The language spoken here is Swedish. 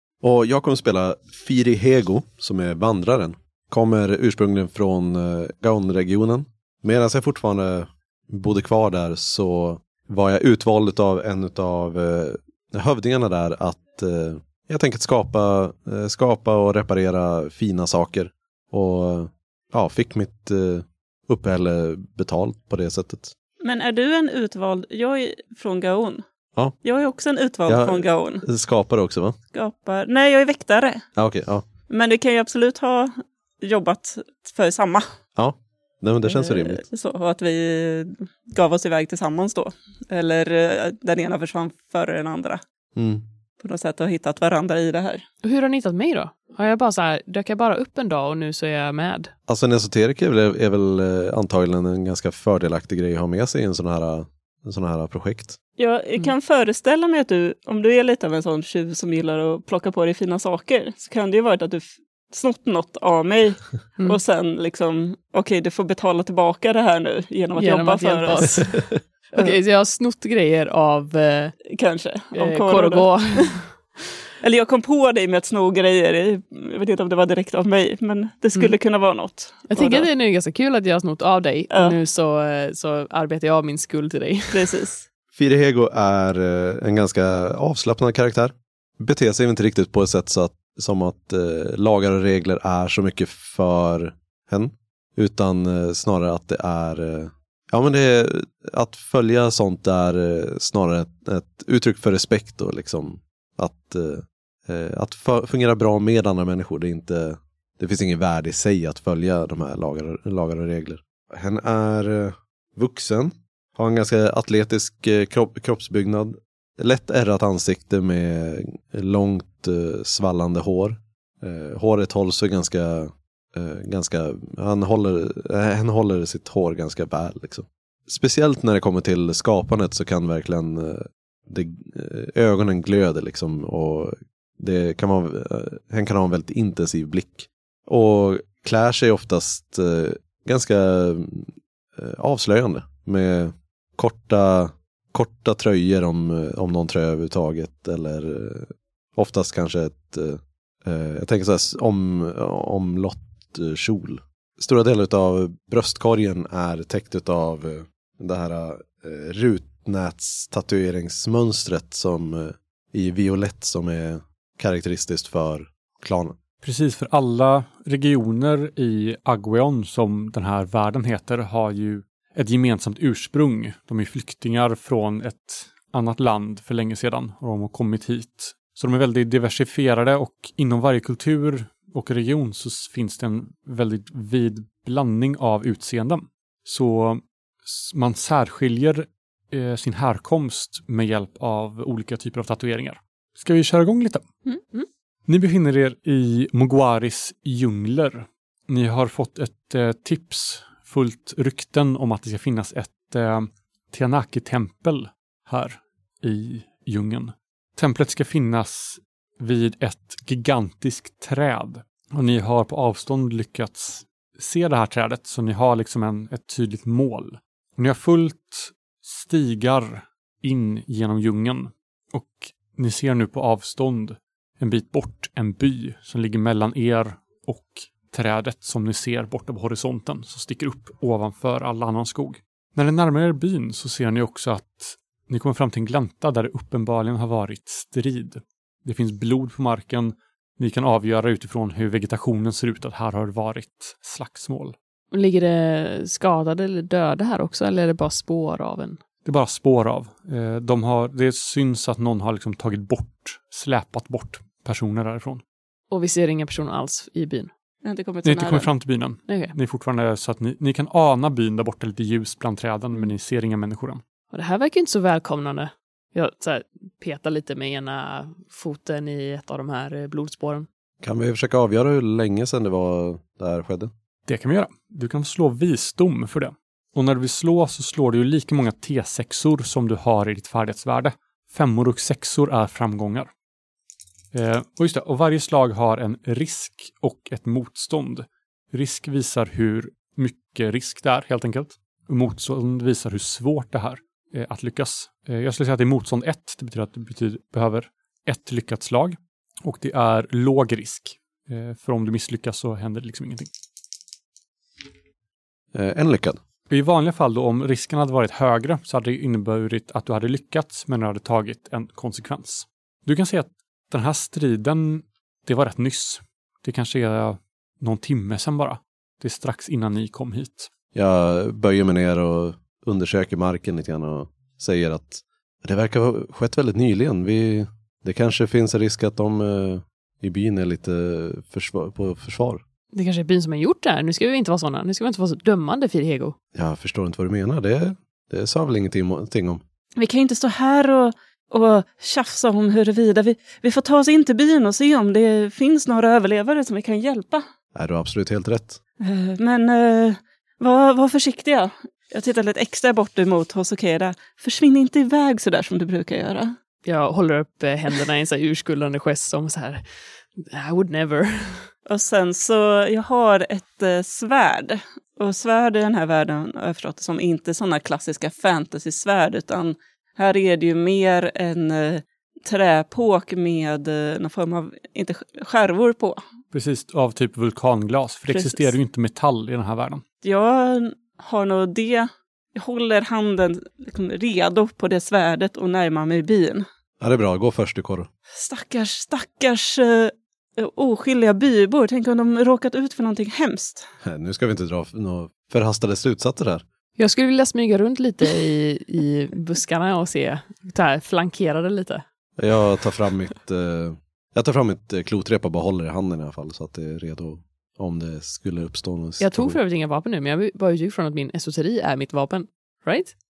Och jag kommer spela Firi Hego som är vandraren. Kommer ursprungligen från uh, Gaon-regionen. Medan jag fortfarande bodde kvar där så var jag utvald av en av uh, hövdingarna där att jag tänker skapa, uh, skapa och reparera fina saker. Och ja, fick mitt uppehälle betalt på det sättet. Men är du en utvald? Jag är från Gaon. Ja. Jag är också en utvald Ja. från Gaon. Skapare också va? Skapar... Nej, jag är väktare. Ja, okej. ja. Men det kan ju absolut ha jobbat för samma. Nej, men det känns Eh, rimligt. Så, och att vi gav oss iväg tillsammans då. Eller eh, den ena försvann före den andra. Mm. På något sätt har hittat varandra i det här. Och hur har ni hittat mig då? Har jag bara så här, dök jag bara upp en dag och nu så är jag med? Alltså en esoteriker är väl, är väl eh, antagligen en ganska fördelaktig grej att ha med sig i en sån här, en sån här projekt. Jag Mm. kan föreställa mig att du, om du är lite av en sån tjuv som gillar att plocka på dig fina saker, så kan det ju varit att du snott något av mig Mm. och sen liksom, okej du får betala tillbaka det här nu genom att Genom jobba att för hjälpa oss. Okej, så jag har snott grejer av eh, Kanske. Om eh. Korogo. Eller jag kom på dig med att sno grejer, jag vet inte om det var direkt av mig, men det skulle Mm. kunna vara något. Jag tänker då- det är nu ganska kul att jag har snott av dig Ja. och nu så, eh, så arbetar jag av min skuld till dig. Precis. Firehego är eh, en ganska avslappnad karaktär. Beter sig inte riktigt på ett sätt så att, som att eh, lagar och regler är så mycket för hen. Utan eh, snarare att det är, eh, ja men det är, att följa sånt är eh, snarare ett, ett uttryck för respekt och liksom att, eh, eh att fungera bra med andra människor. Det är inte, det finns ingen värde i sig att följa de här lagar, lagar och regler. Hen är eh, vuxen, har en ganska atletisk eh, kropp, kroppsbyggnad. Lätt ärrat ansikte med långt eh, svallande hår. Eh, håret hålls så ganska, ganska han, håller, han håller sitt hår ganska väl. Liksom. Speciellt när det kommer till skapandet så kan verkligen det, ögonen glöder liksom. Och det kan vara, han kan ha en väldigt intensiv blick. Och klär sig oftast ganska avslöjande med korta, korta tröjor om, om någon tröja överhuvudtaget eller eh, oftast kanske ett, eh, eh, jag tänker så här, om, omlott. Stora delar av bröstkorgen är täckt av eh, det här eh, rutnätstatueringsmönstret som eh, i violett som är karaktäristiskt för klanen. Precis, för alla regioner i Agweon som den här världen heter har ju ett gemensamt ursprung. De är flyktingar från ett annat land för länge sedan och de har kommit hit. Så de är väldigt diversifierade och inom varje kultur och region så finns det en väldigt vid blandning av utseenden. Så man särskiljer eh, sin härkomst med hjälp av olika typer av tatueringar. Ska vi köra igång lite? Mm. Mm. Ni befinner er i Mogwaris djungler. Ni har fått ett eh, tips fullt rykten om att det ska finnas ett eh, Tianaki-tempel här i djungeln. Templet ska finnas vid ett gigantiskt träd. Och ni har på avstånd lyckats se det här trädet, så ni har liksom en, ett tydligt mål. Och ni har fullt stigar in genom djungeln. Och ni ser nu på avstånd en bit bort en by som ligger mellan er och trädet som ni ser borta på horisonten som sticker upp ovanför all annan skog. När ni närmar er byn så ser ni också att ni kommer fram till en glänta där det uppenbarligen har varit strid. Det finns blod på marken. Ni kan avgöra utifrån hur vegetationen ser ut att här har varit slagsmål. Ligger det skadade eller döda här också eller är det bara spår av en? Det är bara spår av. Eh, De har, det syns att någon har liksom tagit bort, släpat bort personer därifrån. Och vi ser inga personer alls i byn. Jag har inte kommit Ni har inte kommit fram till byn än. Okej. Ni är fortfarande så att ni, ni kan ana byn där borta lite ljus bland träden, men ni ser inga människor än. Och det här verkar inte så välkomnande. Jag så här, petar lite med ena foten i ett av de här eh, blodspåren. Kan vi försöka avgöra hur länge sedan det var det här skedde? Det kan vi göra. Du kan slå visdom för det. Och när du vill slå så slår du ju lika många T6or som du har i ditt färdighetsvärde. Femmor och sexor är framgångar. Eh, och just det, och varje slag har en risk och ett motstånd. Risk visar hur mycket risk det är helt enkelt. Motstånd visar hur svårt det är eh, att lyckas. Eh, jag skulle säga att det är motstånd 1. Det betyder att du betyder, behöver ett lyckat slag. Och det är låg risk. Eh, för om du misslyckas så händer det liksom ingenting. Eh, en lyckad. I vanliga fall då, om risken hade varit högre så hade det inneburit att du hade lyckats men du hade tagit en konsekvens. Du kan se att den här striden, det var rätt nyss. Det kanske är någon timme sedan bara. Det är strax innan ni kom hit. Jag böjer mig ner och undersöker marken lite grann och säger att det verkar ha skett väldigt nyligen. Vi, det kanske finns en risk att de eh, i byn är lite försvar, på försvar. Det kanske är byn som har gjort det här. Nu ska vi inte vara sådana. Nu ska vi inte vara så dömande, Firhego. Jag förstår inte vad du menar. Det, det sa väl ingenting ingenting om. Vi kan ju inte stå här och, och tjafsa om huruvida vi, vi får ta oss in till byn och se om det finns några överlevare som vi kan hjälpa. Nej, du har absolut helt rätt. Eh, Men eh, var, var försiktiga. Jag tittar lite extra bort emot Hosokeda. Försvinn inte iväg så där som du brukar göra. Jag håller upp eh, händerna i en så här urskuldande gest som så här, I would never. Och sen så, jag har ett eh, svärd. Och svärd i den här världen har jag förstått som inte sådana klassiska fantasy-svärd, utan här är det ju mer en eh, träpåk med eh, någon form av, inte sk- skärvor på. Precis, av typ vulkanglas. För det Precis. existerar ju inte metall i den här världen. Jag har nog det, jag håller handen liksom redo på det svärdet och närmar mig byn. Ja, det är bra. Gå först du Koro. Stackars, stackars eh, oskyldiga bybor. Tänk om de råkat ut för någonting hemskt. Nu ska vi inte dra några förhastade slutsatser här. Jag skulle vilja smyga runt lite i, i buskarna och se, här, flankera det lite. Jag tar fram mitt, eh, jag tar fram mitt eh, klotrep och bara håller i handen i alla fall så att det är redo om det skulle uppstå någon Jag tog för övrigt inga vapen nu, men jag bara utgick från att min esoteri är mitt vapen. Right?